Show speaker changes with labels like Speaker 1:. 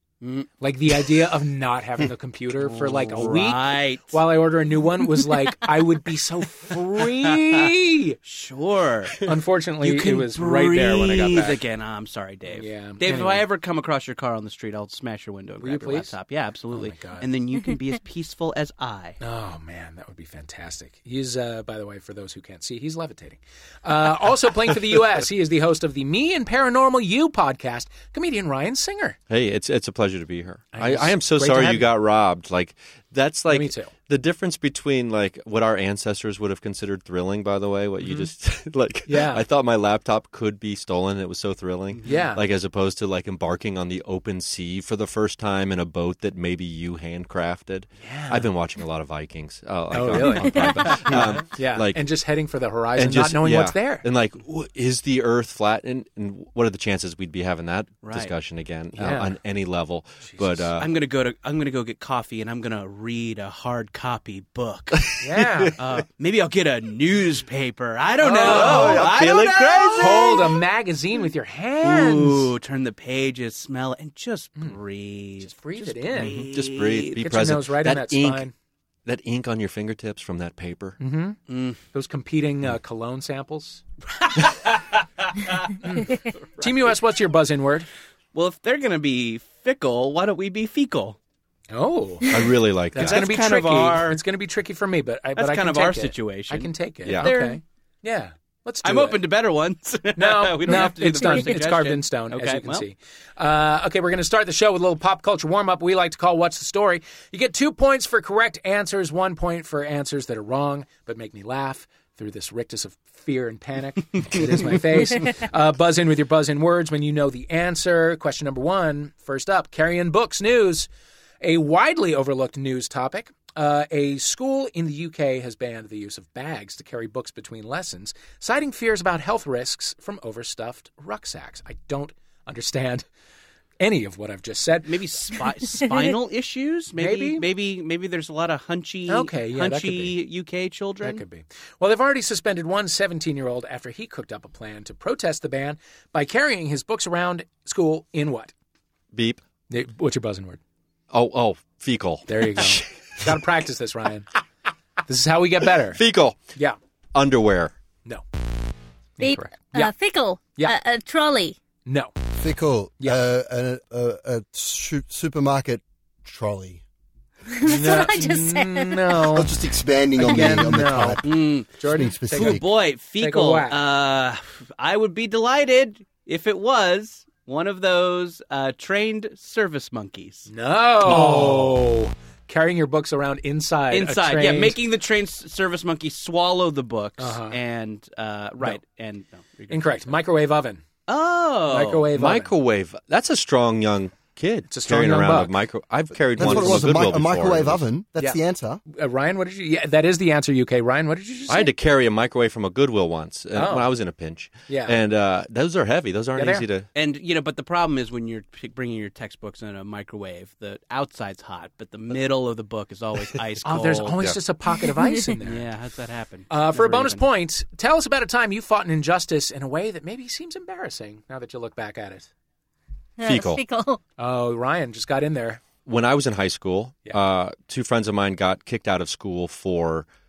Speaker 1: Mm.
Speaker 2: Like the idea of not having a computer for like a
Speaker 1: Right.
Speaker 2: week while I order a new one was like I would be so free.
Speaker 1: Sure.
Speaker 2: Unfortunately,
Speaker 1: you can
Speaker 2: it was right there when I got
Speaker 1: breathe
Speaker 2: back.
Speaker 1: again. Oh, I'm sorry, Dave.
Speaker 2: Yeah.
Speaker 1: Dave,
Speaker 2: Anyway.
Speaker 1: if I ever come across your car on the street, I'll smash your window and
Speaker 2: Will
Speaker 1: grab
Speaker 2: you
Speaker 1: your
Speaker 2: please?
Speaker 1: laptop. Yeah, absolutely.
Speaker 2: Oh, my God.
Speaker 1: And then you can be as peaceful as I.
Speaker 2: Oh man, that would be fantastic. He's, uh, by the way, for those who can't see, he's levitating. Uh, also playing for the U.S., he is the host of the Me and Paranormal You podcast. Comedian Ryan Singer.
Speaker 3: hey, it's it's a pleasure to be here. I,
Speaker 2: It's
Speaker 3: I am so
Speaker 2: great to
Speaker 3: sorry
Speaker 2: have
Speaker 3: you
Speaker 2: you.
Speaker 3: got robbed. Like That's like
Speaker 2: Me too.
Speaker 3: the difference between like what our ancestors would have considered thrilling. By the way, what you just like.
Speaker 2: Mm-hmm. Yeah.
Speaker 3: I thought my laptop could be stolen. It was so thrilling.
Speaker 2: Yeah.
Speaker 3: Like as opposed to like embarking on the open sea for the first time in a boat that maybe you handcrafted. Yeah. I've been watching a lot of Vikings. Oh, like
Speaker 2: Oh,
Speaker 3: on-
Speaker 2: really?
Speaker 3: on Prime. um,
Speaker 2: yeah,
Speaker 3: like-
Speaker 2: and just heading for the horizon,
Speaker 3: and just
Speaker 2: not knowing
Speaker 3: yeah.
Speaker 2: what's there.
Speaker 3: and like w- is the earth flat and, and what are the chances we'd be having that
Speaker 1: Right.
Speaker 3: discussion again uh,
Speaker 2: Yeah.
Speaker 3: on any level but uh,
Speaker 1: I'm gonna go to I'm gonna go get coffee and I'm gonna read a hard copy book.
Speaker 2: yeah,
Speaker 1: Uh, maybe I'll get a newspaper. I don't
Speaker 2: Oh,
Speaker 1: know.
Speaker 2: I'm
Speaker 1: I
Speaker 3: feeling
Speaker 1: don't
Speaker 3: crazy.
Speaker 2: hold a magazine with your hands.
Speaker 1: Ooh, turn the pages, smell, and just breathe.
Speaker 2: Mm. Just breathe it in. Mm-hmm.
Speaker 3: just breathe be
Speaker 2: Get
Speaker 3: present
Speaker 2: your nose right
Speaker 3: that
Speaker 2: in that
Speaker 3: ink
Speaker 2: spine. Mm-hmm.
Speaker 3: that ink on your fingertips from that paper
Speaker 2: Those competing uh, cologne samples. Mm. Team US, what's your buzz in word?
Speaker 1: Well, if they're gonna be fickle, why don't we be fecal?
Speaker 2: Oh,
Speaker 3: i really like that
Speaker 2: that's going to
Speaker 1: That's
Speaker 2: be
Speaker 1: kind of
Speaker 2: tricky.
Speaker 1: our-
Speaker 2: It's going to be tricky for me, but I,
Speaker 1: That's
Speaker 2: but I can
Speaker 1: kind of our
Speaker 2: take it.
Speaker 1: situation.
Speaker 2: I can take it.
Speaker 3: Yeah.
Speaker 2: Okay. Yeah. Let's do
Speaker 1: I'm
Speaker 2: it.
Speaker 1: open to better ones.
Speaker 2: No,
Speaker 1: we don't
Speaker 2: no,
Speaker 1: have to do
Speaker 2: it's
Speaker 1: the
Speaker 2: done.
Speaker 1: first
Speaker 2: It's carved
Speaker 1: suggestion.
Speaker 2: in stone, as
Speaker 1: Okay,
Speaker 2: you can
Speaker 1: well,
Speaker 2: see. Uh, okay, we're going to start the show with a little pop culture warm up. We like to call "What's the Story." You get two points for correct answers, one point for answers that are wrong but make me laugh through this rictus of fear and panic. it is my face. Uh, buzz in with your buzz in words when you know the answer. Question number one. First up, carrying books news a widely overlooked news topic. Uh, a school in the UK has banned the use of bags to carry books between lessons, citing fears about health risks from overstuffed rucksacks. I don't understand any of what I've just said.
Speaker 1: Maybe spi- spinal issues.
Speaker 2: Maybe.
Speaker 1: Maybe, maybe, maybe there's a lot of hunchy,
Speaker 2: Okay, yeah, that could
Speaker 1: hunchy UK children.
Speaker 2: That could be. Well, they've already suspended one 17 year old after he cooked up a plan to protest the ban by carrying his books around school in what?
Speaker 3: beep
Speaker 2: Nate, What's your buzzing word?
Speaker 3: oh oh fecal
Speaker 2: There you go. Got to practice this, Ryan. This is how we get better.
Speaker 3: fecal
Speaker 2: Yeah.
Speaker 3: underwear
Speaker 2: No.
Speaker 4: Beep.
Speaker 2: Incorrect.
Speaker 4: Uh,
Speaker 2: Yeah.
Speaker 4: Fickle.
Speaker 2: Yeah.
Speaker 4: Uh, a trolley.
Speaker 2: No.
Speaker 5: Fickle.
Speaker 2: Yeah.
Speaker 5: Uh, a, a, a su- supermarket trolley.
Speaker 4: That's what I just said.
Speaker 5: I
Speaker 2: No.
Speaker 5: was just expanding on
Speaker 2: Again,
Speaker 5: the, on the
Speaker 2: no.
Speaker 5: type.
Speaker 1: Mm.
Speaker 2: Jordan,
Speaker 5: Speak
Speaker 2: take
Speaker 1: Ooh,
Speaker 2: it.
Speaker 5: specific.
Speaker 1: boy, fecal.
Speaker 2: whack.
Speaker 1: Uh, I would be delighted if it was one of those uh, trained service monkeys.
Speaker 2: No. Oh. Carrying your books around inside. a
Speaker 1: Inside, yeah,
Speaker 2: trained-
Speaker 1: making the trained s- service monkey swallow the books
Speaker 2: Uh-huh.
Speaker 1: and uh, right and no, you're good.
Speaker 2: Incorrect. Microwave oven.
Speaker 1: oh,
Speaker 2: Microwave oven.
Speaker 3: microwave that's a strong young kid
Speaker 2: It's a strong
Speaker 3: carrying
Speaker 2: young
Speaker 3: around
Speaker 2: buck.
Speaker 3: a micro i've carried
Speaker 5: That's
Speaker 3: one
Speaker 5: what it
Speaker 3: from
Speaker 5: was,
Speaker 3: a
Speaker 5: a, mi-
Speaker 3: Goodwill
Speaker 5: a
Speaker 3: before.
Speaker 5: microwave oven. That's
Speaker 2: Yeah.
Speaker 5: the answer.
Speaker 2: Uh, Ryan, what did you? Yeah, that is the answer. UK. Ryan, what did you just say?
Speaker 3: I had to carry a microwave from a Goodwill once uh,
Speaker 2: Oh.
Speaker 3: when I was in a pinch.
Speaker 2: Yeah.
Speaker 3: and uh, those are heavy. Those aren't
Speaker 2: Yeah, they
Speaker 3: easy
Speaker 2: are.
Speaker 3: to.
Speaker 1: And you know, but the problem is when you're p- bringing your textbooks in a microwave, the outside's hot, but the middle of the book is always ice
Speaker 2: Oh,
Speaker 1: cold.
Speaker 2: there's always just a pocket of ice in there.
Speaker 1: yeah. How's that happen?
Speaker 2: Uh, for a
Speaker 1: Never
Speaker 2: bonus
Speaker 1: even.
Speaker 2: point, tell us about a time you fought an injustice in a way that maybe seems embarrassing now that you look back at it.
Speaker 4: Uh,
Speaker 3: Fecal.
Speaker 4: Fickle.
Speaker 2: Oh, Ryan just got in there.
Speaker 3: When I was in high school,
Speaker 2: Yeah.
Speaker 3: uh, two friends of mine got kicked out of school for